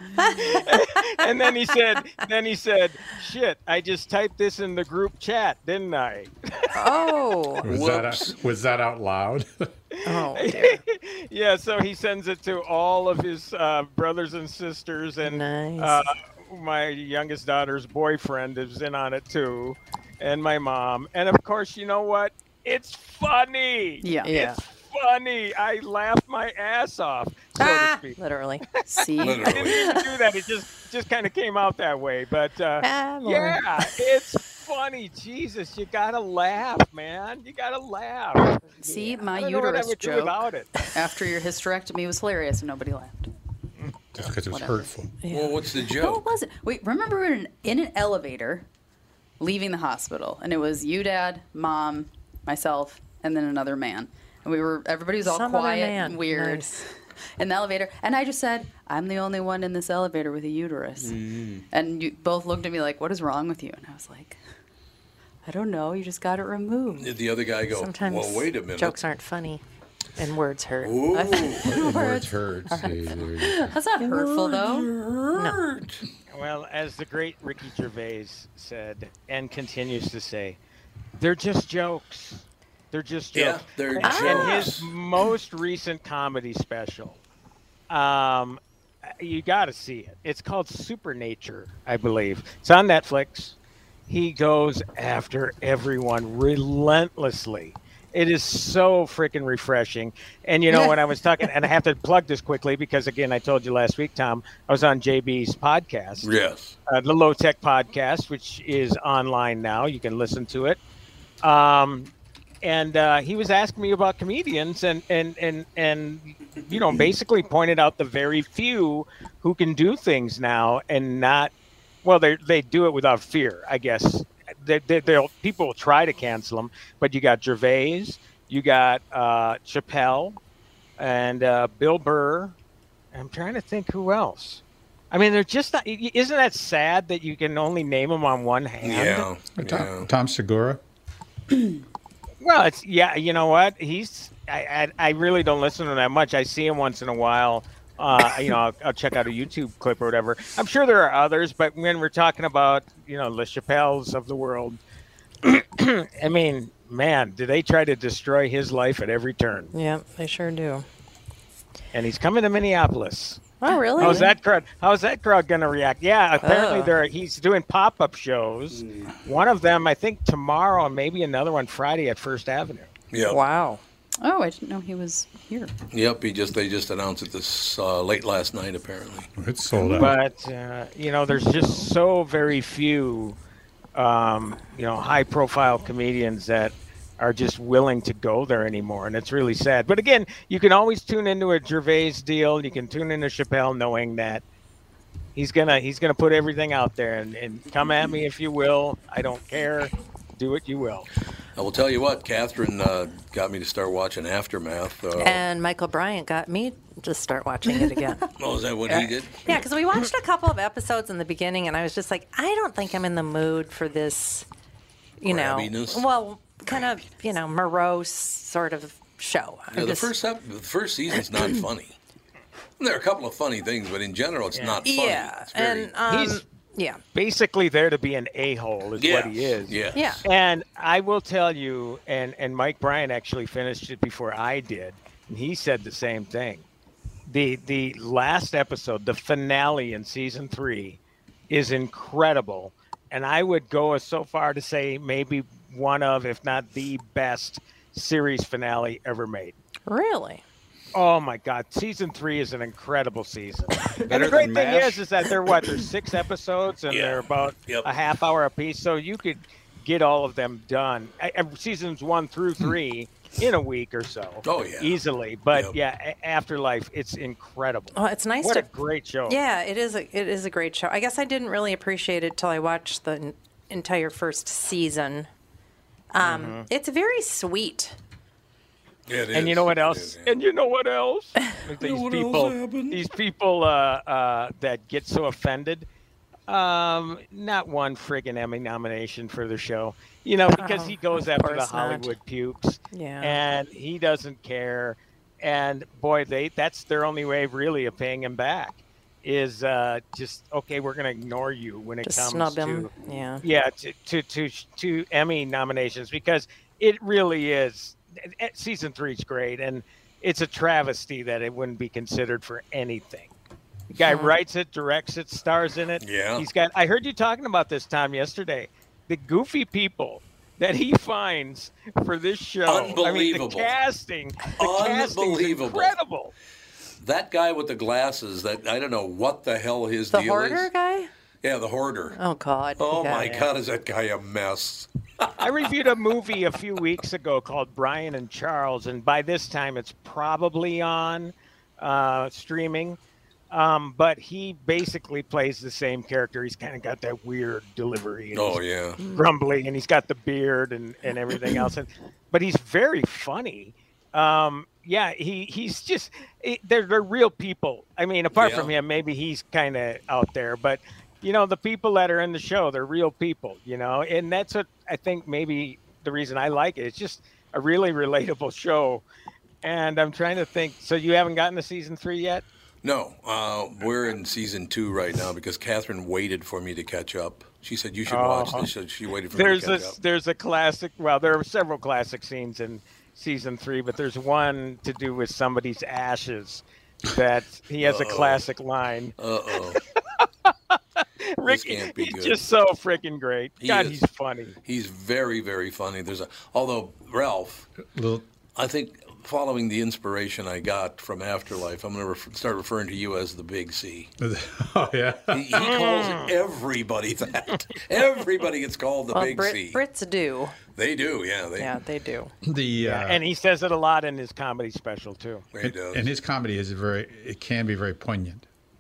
and then he said, "Then he said, shit, I just typed this in the group chat, didn't I?" Oh. Was that out, was that out loud? Oh dear. Yeah, so he sends it to all of his uh, brothers and sisters, and Nice. uh, my youngest daughter's boyfriend is in on it too, and my mom. And of course, you know what? It's funny. Yeah. Yeah. It's funny. I laughed my ass off, so to Ah, speak. literally. See, I didn't Literally. even do that. It just just kind of came out that way. But uh, Ah, more. yeah, it's funny. Jesus, you gotta laugh, man. You gotta laugh. see, I my don't know what I uterus would do joke without it. after your hysterectomy was hilarious and nobody laughed. just because it was Whatever. hurtful. Well, what's the No, it joke? wasn't. Wait, remember we were in, in an elevator leaving the hospital, and it was you, dad, mom, myself, and then another man. And we were, everybody was all Some other quiet man. and weird Nice. in the elevator. And I just said, I'm the only one in this elevator with a Mm. uterus. Mm-hmm. And you both looked at me like, what is wrong with you? And I was like, I don't know. You just got it removed. Did the other guy go? Sometimes well, wait a minute. jokes aren't funny and words hurt. Ooh, The words hurt. See, there you go. That's not hurtful, though. hurt. Well, as the great Ricky Gervais said and continues to say, they're just jokes. They're just Yeah, jokes. they're and, and jokes. his most recent comedy special, um, you got to see it. It's called Supernature, I believe. It's on Netflix. He goes after everyone relentlessly. It is so freaking refreshing. And you know, when I was talking, and I have to plug this quickly because, again, I told you last week, Tom, I was on JB's podcast Yes. uh, the Low Tech Podcast, which is online now. You can listen to it. Um, and uh, he was asking me about comedians, and and and and you know, basically pointed out the very few who can do things now and not. Well, they they do it without fear, I guess. They, they, they'll people will try to cancel them, but you got Gervais, you got uh, Chappelle, and uh, Bill Burr. I'm trying to think who else. I mean, they're just not. y- y- Isn't that sad that you can only name them on one hand? Yeah. yeah. Tom, Tom Segura. Well, it's yeah. You know what? He's. I, I, I really don't listen to him that much. I see him once in a while. Uh, you know, I'll, I'll check out a YouTube clip or whatever. I'm sure there are others, but when we're talking about you know the Chappelles of the world, I mean, man, do they try to destroy his life at every turn? Yeah, they sure do. And he's coming to Minneapolis. Oh, really? How's that crowd? How's that crowd gonna react? Yeah, apparently Oh. they're he's doing pop up shows. One of them, I think, tomorrow, and maybe another one Friday at First Avenue. Yep. Wow. Oh, I didn't know he was here. Yep. He just they just announced it this uh, late last night apparently. It's sold out. But uh, you know, there's just so very few, um, you know, high profile comedians that are just willing to go there anymore, and it's really sad. But again, you can always tune into a Gervais deal. You can tune into Chappelle, knowing that. He's gonna he's gonna put everything out there and, and come at me if you will. I don't care. Do what you will. I will Oh. tell you what, Catherine uh, got me to start watching Aftermath. Uh, And Michael Bryant got me just start watching it again. Oh, is that what he did? Yeah, because we watched a couple of episodes in the beginning, and I was just like, I don't think I'm in the mood for this, you Grabbiness? know, well, kind of, you know, morose sort of show. I'm Yeah, the just- first ep- the first season's not funny. There are a couple of funny things, but in general, it's not funny. yeah, It's very- and um, He's- yeah, Basically, there to be an a hole is what he is. Yes. yeah. And I will tell you, and, and Mike Bryan actually finished it before I did, and he said the same thing. The the last episode, the finale in season three, is incredible. And I would go as so far to say maybe one of, if not the best series finale ever made. Really? Oh my God! Season three is an incredible season. and Better the great than thing MASH? is, is that they're what? There's six episodes, and Yeah. they're about Yep. a half hour apiece, so you could get all of them done. I, I- seasons one through three in a week or so. Hmm. Oh, yeah. easily. But Yep. yeah, A- Afterlife, it's incredible. Well, Oh, it's nice what to a great show. Yeah, it is. A, it is a great show. I guess I didn't really appreciate it till I watched the n- entire first season. Um, Mm-hmm. It's very sweet. Yeah, it And you is. know what It else? is, yeah. And you know what else? these people, these people uh, uh, that get so offended. Um, not one friggin' Emmy nomination for the show, you know, because Oh, he goes of after the course not. Hollywood pukes, Yeah. and he doesn't care. And boy, they—that's their only way, really, of paying him back, is uh, just okay. We're gonna ignore you when it Just comes snub him. to Yeah. yeah to to to, to emmy nominations because it really is eh, season three's great and it's a travesty that it wouldn't be considered for anything the guy writes it directs it stars in it Yeah. he's got i heard you talking about this tom yesterday the goofy people that he finds for this show I mean, the Unbelievable. casting the casting's Unbelievable. incredible That guy with the glasses, that I don't know what the hell his The deal hoarder is. guy. Yeah, the hoarder. Oh God. Oh Yeah. my God, is that guy a mess? I reviewed a movie a few weeks ago called Brian and Charles, and by this time it's probably on uh, streaming. Um, but he basically plays the same character. He's kind of got that weird delivery. and Oh he's yeah, grumbly, and he's got the beard and, and everything else. And, but he's very funny. Um, yeah, he he's just it, they're they're real people. I mean, apart from Yeah. him, maybe he's kind of out there, but you know, the people that are in the show, they're real people. You know, and that's what I think maybe the reason I like it. It's just a really relatable show. And I'm trying to think. So you haven't gotten to season three yet? no, uh, we're in season two right now because Catherine waited for me to catch up. She said you should watch Oh. this. so She waited for there's me to a catch up. there's a classic. Well, there are several classic scenes in season three, but there's one to do with somebody's ashes. That he has a classic line. Uh oh, Rick, can't be he's good. just so freaking great. He God, is. he's funny. he's very very funny. There's a although Ralph, Little, I think following the inspiration I got from Afterlife, I'm going to ref- start referring to you as the Big C. oh yeah. He, he Hmm. calls everybody that. Everybody gets called the Well, Big Brit- C. Brits do. They do, yeah. They, Yeah, they do. The uh, And he says it a lot in his comedy special too. they do. and his comedy is very. It can be very poignant.